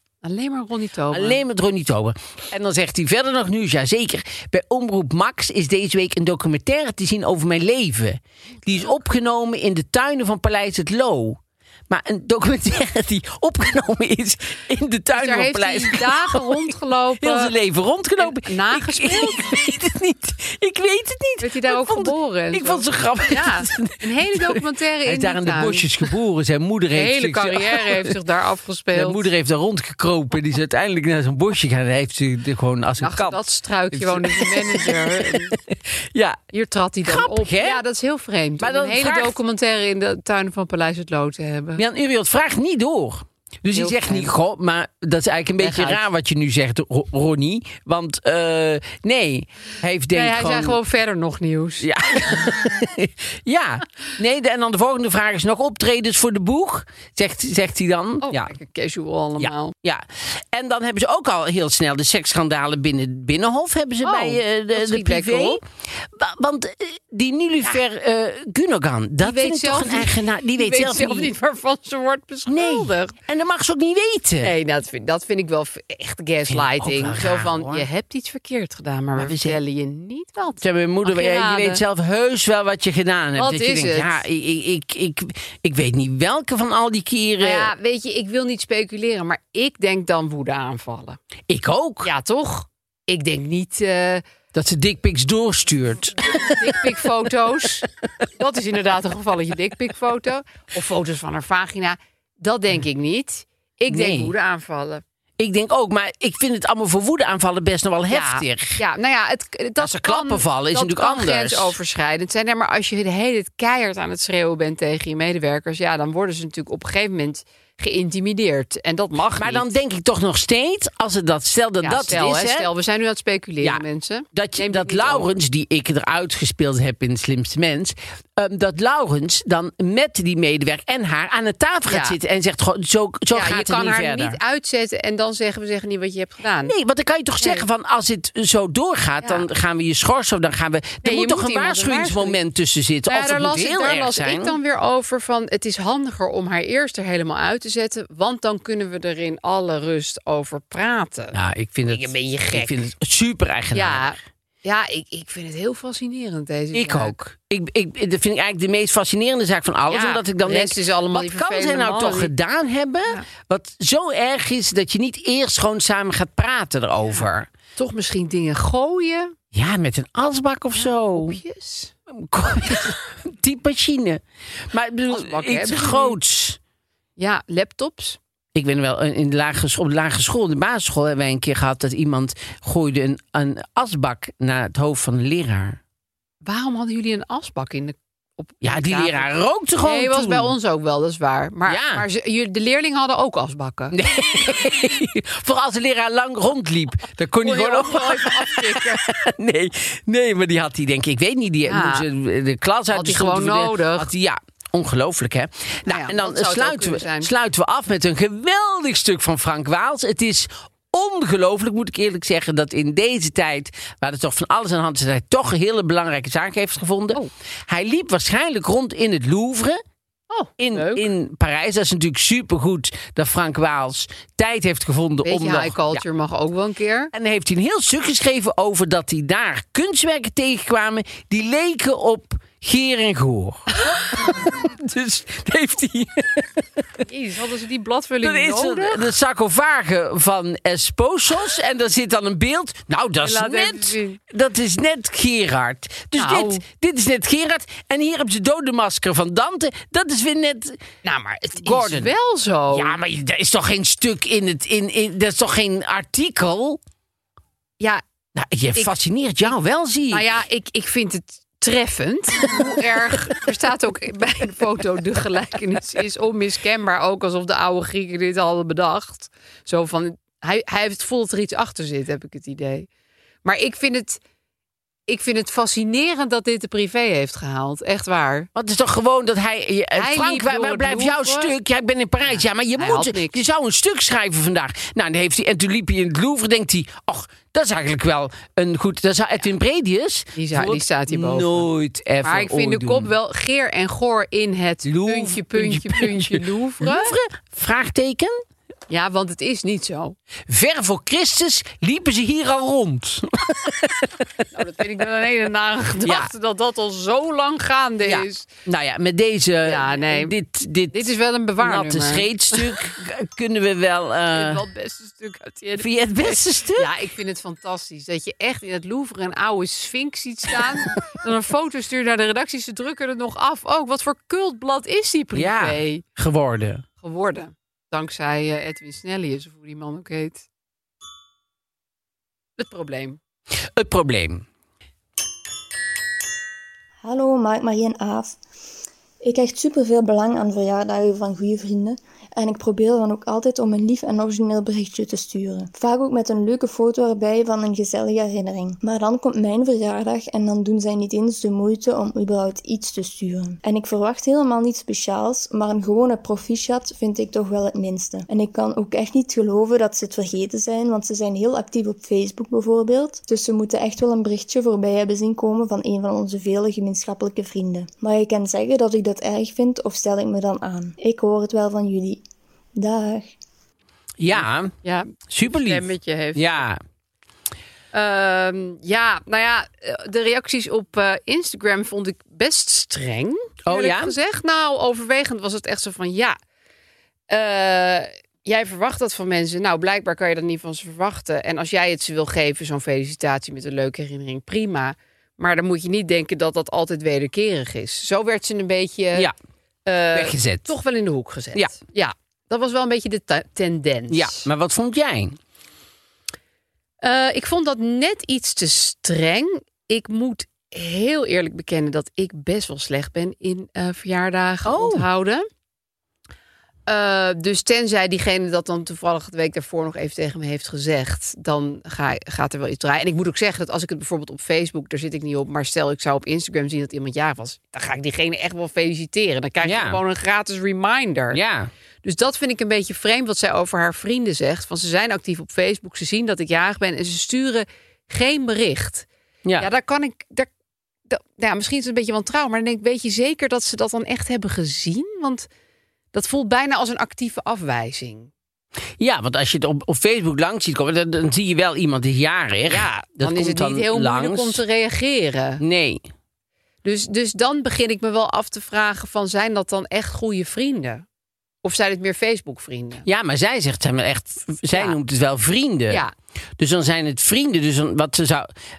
Alleen maar Ronnie Tober. Alleen met Ronnie Tober. En dan zegt hij verder nog nieuws. Jazeker, bij Omroep Max is deze week een documentaire te zien over mijn leven. Die is opgenomen in de tuinen van Paleis het Loo. Maar een documentaire die opgenomen is in de tuinen Dus Daar van heeft Paleis hij het Loo. dagen rondgelopen. Heel zijn leven rondgelopen. en nagespeeld. Ik, ik weet het niet. Ik weet het niet. Werd hij daar Ik ook vond het- geboren en Ik zo? vond ze grappig. Ja, een hele documentaire Hij in is daar die in de tuin. bosjes geboren. Zijn moeder De heeft hele zich- carrière heeft zich daar afgespeeld. Mijn moeder heeft daar rondgekropen. Die is uiteindelijk naar zo'n bosje gaan. En heeft ze er gewoon als een Ach, kat. dat struikje woonde de manager. En Ja, Hier trad hij dan Grappig, op. hè? Ja, dat is heel vreemd. Maar Maar dan dan een hele vraagt- documentaire in de tuin van Paleis het Loo te hebben. Jan Uriot vraagt niet door. Dus Heel hij zegt fijn. niet, goh, maar dat is eigenlijk een Leg beetje uit. raar wat je nu zegt, Ro- Ronnie. Want eh, nee, hij heeft denk nee, ik hij zei gewoon verder nog nieuws. Ja. ja. Nee, de- en dan de volgende vraag is nog optredens voor de boeg, zegt, zegt hij dan. Oh, ja. lekker casual allemaal. Ja, en dan hebben ze ook al heel snel de seksschandalen binnen Binnenhof hebben ze Oh, bij eh, dat de, de schiet privé. lekker op. Wa- Want eh, die Nulliver eh Gunogan, dat weet vind ik zelf toch een niet- eigenaar. Die, weet zelf, niet. waarvan ze wordt beschuldigd. Nee. En dat mag ze ook niet weten. Nee, nou, dat, vind, dat vind ik wel v- echt Vind ik ook gaslighting. wel Zo raar, van, hoor. je hebt iets verkeerd gedaan, maar, we we zeggen- vertellen je niet wat. Zei mijn moeder, Mag je ja, je raden? weet zelf heus wel wat je gedaan hebt. Wat dat je is denkt, het? Ja, ik, ik, ik, ik weet niet welke van al die keren. Nou ja, weet je, ik wil niet speculeren, maar ik denk dan woede aanvallen. Ik ook. Ja, toch? Ik denk niet... eh, Dat ze dickpics doorstuurt. dikpikfoto's. dat is inderdaad een gevalletje dikpikfoto. Of foto's van haar vagina. Dat denk ik niet. Ik denk Nee. woede aanvallen. ik denk ook, maar ik vind het allemaal voor woedeaanvallen best nog wel heftig. Ja, ja, nou ja, het, dat Als er klappen vallen, is dat het natuurlijk kan anders. grensoverschrijdend zijn. Nee, maar als je de hele tijd keihard aan het schreeuwen bent tegen je medewerkers... ja, dan worden ze natuurlijk op een gegeven moment geïntimideerd. En dat mag Maar niet. dan denk ik toch nog steeds, als het dat, stel dat Ja, dat stel, is, hè, hè, stel, we zijn nu aan het speculeren, Ja, mensen. dat, je, Neem dat dit niet over. Laurens, die ik eruit gespeeld heb in Slimste Mens, ehm, dat Laurens dan met die medewerker en haar aan de tafel gaat Ja. zitten en zegt, "Goh, zo, zo Ja, gaat je het kan niet haar verder. niet uitzetten en dan zeggen we zeggen niet wat je hebt gedaan. Nee, want dan kan je toch Nee. zeggen van als het zo doorgaat, Ja. dan gaan we je schorsen of dan gaan we. Er Nee, je moet toch moet een iemand een waarschuwingsmoment waarschuwing- tussen zitten. Nou of ja, het daar moet las, ik, heel daar erg las zijn. ik dan weer over van het is handiger om haar eerst er helemaal uit te zetten, want dan kunnen we er in alle rust over praten. Ja, ik vind het. Je bent je Ik gek. vind het super Ja, eigenaardig. ja ik, ik vind het heel fascinerend deze ik zaak. ook. Ik, ik, dat vind ik eigenlijk de meest fascinerende zaak van alles. Ja, omdat ik dan de denk, rest is allemaal wat die kan zij vervelende nou mannen toch die- gedaan hebben? Wat zo erg is dat je niet eerst gewoon samen gaat praten erover. Toch misschien dingen gooien. Ja, met een asbak of zo. Kopjes. Die machine. Maar ik bedoel, Asbak iets hebben ze groots. Ja, laptops. Ik ben wel eh, in de lagere school, op de lagere school, in de basisschool hebben wij een keer gehad dat iemand gooide een, een asbak naar het hoofd van een leraar. Waarom hadden jullie een asbak in de op Ja, op die tafel? leraar rookte gewoon. Nee, was toen. bij ons ook wel, dat is waar. Maar, Ja. maar ze, jullie- de leerlingen hadden ook asbakken. Nee. Vooral als de leraar lang rondliep, dan kon hij Kon je gewoon ook op. wel even aftikken. Nee, nee, maar die had hij, denk ik, ik weet niet, die Ja. moest, eh, de klas uit Had de hij stoel gewoon voor de- nodig. Had hij, ja, ongelooflijk hè. Nou, ja, en dat dan zou het ook sluiten kunnen we, zijn. sluiten we af met een geweldig stuk van Frank Waals. Het is ongelooflijk, moet ik eerlijk zeggen, dat in deze tijd, waar er toch van alles aan de hand is, dat hij toch een hele belangrijke zaak heeft gevonden. Hij liep waarschijnlijk rond in het Louvre. Oh, In, leuk. in Parijs. Dat is natuurlijk supergoed dat Frank Waals tijd heeft gevonden om Beetje nog... high Ja, culture mag ook wel een keer. en dan heeft hij een heel stuk geschreven over dat hij daar kunstwerken tegenkwamen. die leken op Geer en Goor. dus heeft hij. Jezus, hadden ze die Dan bladvulling is er nodig? de sarcophage van Esposos. en daar zit dan een beeld. Nou, dat is laat even net. zien. Dat is net Gerard. Dus Nou. dit, dit is net Gerard. En hier op de dodenmasker van Dante. Dat is weer net. Nou, maar het Gordon. is wel zo. Ja, maar er is toch geen stuk in het. In, in, dat is toch geen artikel? Ja, Nou, je fascineert jou wel, zie ik. nou ja, ik, ik vind het treffend. Hoe erg. Er staat ook bij de foto de gelijkenis is onmiskenbaar. Ook alsof de oude Grieken dit hadden bedacht. Zo van. Hij, hij heeft, voelt dat er iets achter zit, heb ik het idee. Maar ik vind het. Ik vind het fascinerend dat dit de privé heeft gehaald. Echt waar. Want het is toch gewoon dat hij... je- eh, Hij Frank, liep waar, door waar het blijft jouw Louvre. stuk? Ja, ik ben in Parijs. Ja, maar je, hij moet, had je niks. zou een stuk schrijven vandaag. Nou, dan heeft hij, en toen liep hij in het Louvre. denkt hij, och, dat is eigenlijk wel een goed... Dat zou Edwin Bredius... Die zou- die bijvoorbeeld staat hierboven. Nooit even Maar ik vind de opdoen. kop wel geer en goor in het Louvre, puntje, puntje, puntje, Louvre. Louvre? Vraagteken? Ja, want het is niet zo. Ver voor Christus liepen ze hier al rond. Nou, dat vind ik wel een hele nare gedachte dat dat al zo lang gaande Ja. is. Nou ja, met deze... eh, Ja, nee. Dit, dit, Dit is wel een bewaarnummer. natte scheetstuk kunnen we wel... eh, wel het beste stuk uit die hele- Via het beste stuk? Ja, ik vind het fantastisch dat je echt in het Louvre een oude sphinx ziet staan. dan een foto stuurt naar de redactie, ze drukken het nog af. Ook wat voor cultblad is die privé Ja. geworden. geworden? Dankzij eh, Edwin Snellius, of hoe die man ook heet. Het probleem. Het probleem. Hallo, maak maar geen aaf. Ik hecht superveel belang aan verjaardagen van goede vrienden en ik probeer dan ook altijd om een lief en origineel berichtje te sturen. Vaak ook met een leuke foto erbij van een gezellige herinnering. Maar dan komt mijn verjaardag en dan doen zij niet eens de moeite om überhaupt iets te sturen. En ik verwacht helemaal niets speciaals, maar een gewone proficiat vind ik toch wel het minste. En ik kan ook echt niet geloven dat ze het vergeten zijn, want ze zijn heel actief op Facebook bijvoorbeeld. Dus ze moeten echt wel een berichtje voorbij hebben zien komen van een van onze vele gemeenschappelijke vrienden. Maar je kan zeggen dat ik dat erg vind of stel ik me dan aan. Ik hoor het wel van jullie. Dag. Ja, Ja, super lief. stemmetje heeft. Ja, Ehm, ja, nou ja, eh, de reacties op eh, Instagram vond ik best streng. Oh, eerlijk ja? Gezegd. Nou, overwegend was het echt zo van ja. eh, jij verwacht dat van mensen. Nou, blijkbaar kan je dat niet van ze verwachten. En als jij het ze wil geven, zo'n felicitatie met een leuke herinnering, prima. Maar dan moet je niet denken dat dat altijd wederkerig is. Zo werd ze een beetje ja, eh, weggezet. toch wel in de hoek gezet. Ja. ja, dat was wel een beetje de te- tendens. Ja, maar wat vond jij? Eh, ik vond dat net iets te streng. Ik moet heel eerlijk bekennen dat ik best wel slecht ben in eh, verjaardagen Oh. onthouden. Eh, dus tenzij diegene dat dan toevallig de week daarvoor nog even tegen me heeft gezegd, dan ga, gaat er wel iets draaien. En ik moet ook zeggen dat als ik het bijvoorbeeld op Facebook, daar zit ik niet op, maar stel ik zou op Instagram zien dat iemand jarig was, dan ga ik diegene echt wel feliciteren. Dan krijg je Ja. gewoon een gratis reminder. Ja. Dus dat vind ik een beetje vreemd wat zij over haar vrienden zegt. Van ze zijn actief op Facebook, ze zien dat ik jarig ben en ze sturen geen bericht. Ja. Ja, daar kan ik. Daar, da- nou ja, misschien is het een beetje wantrouwen, maar dan denk ik, weet je zeker dat ze dat dan echt hebben gezien? Want dat voelt bijna als een actieve afwijzing. ja, want als je het op, op Facebook langs ziet komen, dan, dan zie je wel iemand die is jarig. Ja, dat dan is komt het niet dan heel langs. moeilijk om te reageren. Nee. Dus, dus dan begin ik me wel af te vragen: van zijn dat dan echt goede vrienden? Of zijn het meer Facebook-vrienden? Ja, maar zij zegt, zijn wel echt, zij Ja. noemt het wel vrienden. Ja, Dus dan zijn het vrienden. Dus dan, wat, ze zou,